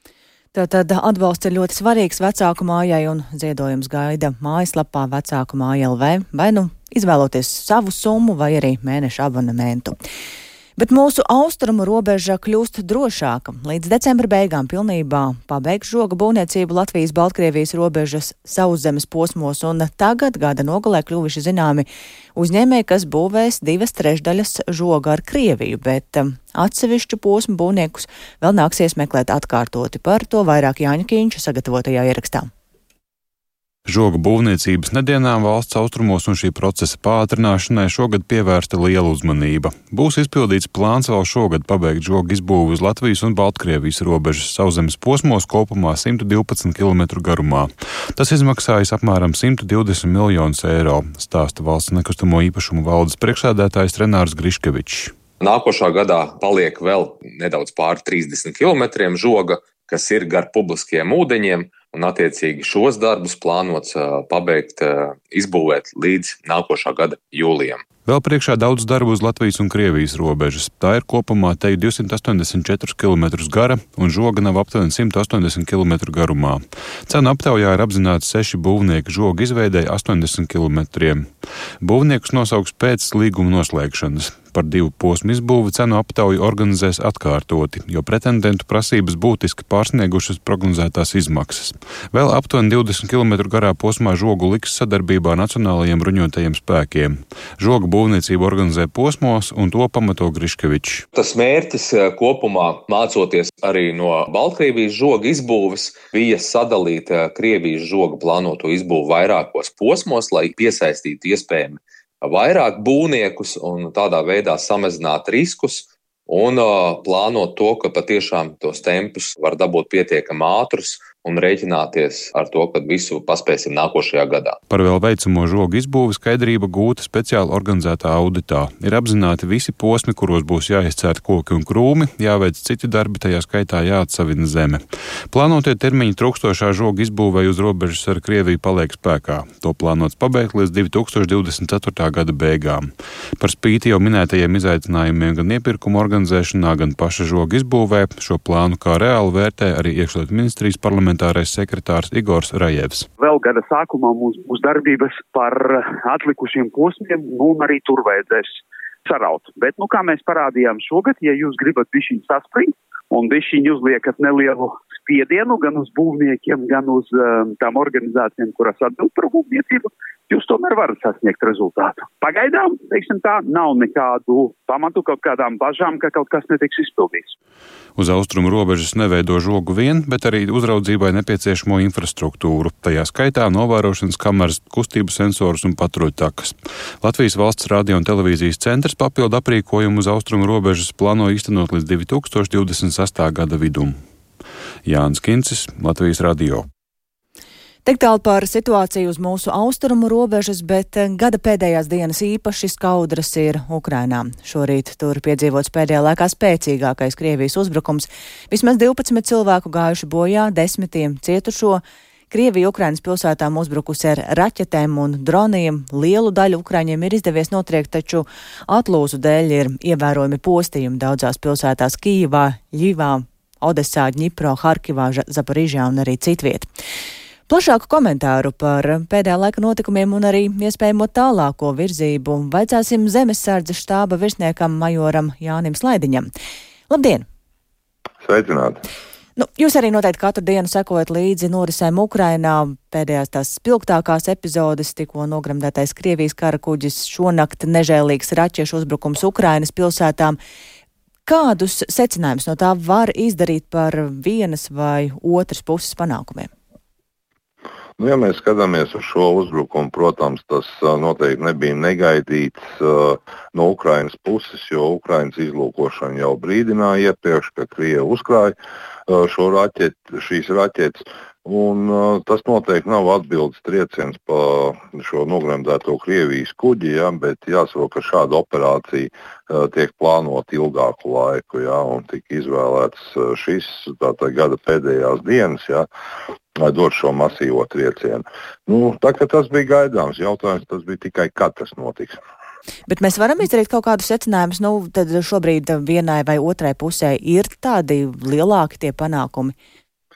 Tātad atbalsts ir ļoti svarīgs vecāku mājai un ziedojums gaida mājaslapā vecāku māja LV vai nu izvēloties savu summu vai arī mēneša abonementu. Bet mūsu austrumu robeža kļūst drošāka. Līdz decembra beigām pilnībā pabeigs žoga būvniecību Latvijas-Baltkrievijas robežas sauszemes posmos, un tagad gada nogalē kļuvuši zināmi uzņēmēji, kas būvēs divas trešdaļas žoga ar Krieviju, bet um, atsevišķu posmu būvniekus vēl nāksies meklēt atkārtoti. Par to vairāk Jāņa Kīņša sagatavotajā ierakstā. Žoga būvniecības nedienām valsts austrumos un šī procesa pātrināšanai šogad pievērsta liela uzmanība. Būs izpildīts plāns vēl šogad pabeigt žoga izbūvi uz Latvijas un Baltkrievijas robežas sauszemes posmos kopumā 112 km garumā. Tas izmaksājas apmēram 120 miljonus eiro, stāsta valsts nekustamo īpašumu valdes priekšsēdētājs Renārs Griškevičs. Nākošā gadā paliek vēl nedaudz pāri 30 km žoga, kas ir gar publiskiem ūdeņiem, un attiecīgi šos darbus plānots pabeigt, izbūvēt līdz nākošā gada jūlijam. Vēl priekšā daudz darbu uz Latvijas un Krievijas robežas. Tā ir kopumā te 284 km gara un žoga nav aptuveni 180 km garumā. Cenu aptaujā ir apzināti seši būvnieki žoga izveidēji 80 km. Būvniekus nosauks pēc līguma noslēgšanas. Par divu posmu izbūvi cenu aptauju organizēs atkārtoti, jo pretendentu prasības būtiski pārsniegušas prognozētās izmaksas. Vēl aptuveni 20 km garā posmā žogu liks sadarbībā Nacionālajiem bruņotajiem spēkiem. Žoga būvniecību organizē posmos, un to pamato Griškevičs. Tas mērķis eh, kopumā, mācoties arī no Baltkrievijas žoga izbūves, bija sadalīt eh, Krievijas žoga plānoto izbūvi vairākos posmos, lai piesaistītu iespējami vairāk būvniekus un tādā veidā samazināt riskus un uh, plānot to, ka patiešām tos tempus var dabūt pietiekami ātrus un rēķināties ar to, ka visu paspēsim nākošajā gadā. Par vēl veicamo žogu izbūvi skaidrība gūta speciāli organizētā auditā. Ir apzināti visi posmi, kuros būs jāizcērt koki un krūmi, jāveic citi darbi, tajā skaitā jāatsavina zeme. Plānotie termiņi trūkstošā žoga izbūvē uz robežas ar Krieviju paliek spēkā. To plānots pabeigt līdz 2024. gada beigām. Par spīti jau minētajiem izaicinājumiem gan iepirkuma organizēšanā, gan paša žoga izbūvē šo plānu kā reāli vērtē arī iekšlietu ministrijas parlamenta parlamentārais sekretārs Igors Rajevs. Vēl gada sākumā mums būs darbības par atlikušiem posmiem, nu, un arī tur vajadzēs saraut. Bet, nu, kā mēs parādījām šogad, ja jūs gribat bišķiņu saspringt un bišķiņu uzliekat nelielu spiedienu gan uz būvniekiem, gan uz um, tām organizācijām, kuras atbild par būvniecību, jūs tomēr varat sasniegt rezultātu. Pagaidām, teiksim tā, nav nekādu pamatu kaut kādām bažām, ka kaut kas netiks izpildīts. Uz austrumu robežas neveido žogu vien, bet arī uzraudzībai nepieciešamo infrastruktūru, tajā skaitā novērošanas kameras, kustību sensorus un patruļtakas. Latvijas valsts radio un televīzijas centrs papildu aprīkojumu uz austrumu robežas plāno īstenot līdz 2026. gada vidum. Jānis Kincis, Latvijas radio. Tik tālu par situāciju uz mūsu austrumu robežas, bet gada pēdējās dienas īpaši skaudras ir Ukrainā. Šorīt tur piedzīvots pēdējā laikā spēcīgākais Krievijas uzbrukums. Vismaz 12 cilvēku gājuši bojā, desmitiem cietušo. Krievija Ukrainas pilsētām uzbrukusi ar raķetēm un droniem. Lielu daļu Ukraiņiem ir izdevies notriekt, taču atlūzu dēļ ir ievērojami postījumi daudzās pilsētās - Kīvā, Ļivā, Odesā, Ņipro, Harkivā, Zaporižā un arī citviet. Plašāku komentāru par pēdējā laika notikumiem un arī iespējamo tālāko virzību vaicāsim Zemesardzes štāba virsniekam majoram Jānim Slaidiņam. Labdien! Sveicināti! Nu, jūs arī noteikti katru dienu sekojat līdzi norisēm Ukrainā. Pēdējās tās spilgtākās epizodes, tikko nogremdētais Krievijas kara kuģis, šonakt nežēlīgs raķešu uzbrukums Ukrainas pilsētām. Kādus secinājumus no tā var izdarīt par vienas vai otras puses panākumiem? Nu, ja mēs skatāmies uz šo uzbrukumu, protams, tas noteikti nebija negaidīts uh, no Ukrainas puses, jo Ukrainas izlūkošana jau brīdināja iepriekš, ka Krievija uzkrāja uh, šo raķeti, šīs raķetes. Un, uh, tas noteikti nav atbildes trieciens par šo nogremdēto Krievijas kuģi, ja, bet jāsaprot, ka šāda operācija uh, tiek plānota ilgāku laiku, ja, un tika izvēlēts šis tātad, gada pēdējās dienas. Ja, lai dot šo masīvo triecienu. Nu, tā, tas bija gaidāms. Jautājums tas bija tikai, kad tas notiks. Bet mēs varam izdarīt kaut kādus secinājumus. Nu, tad šobrīd vienai vai otrai pusē ir tādi lielāki tie panākumi.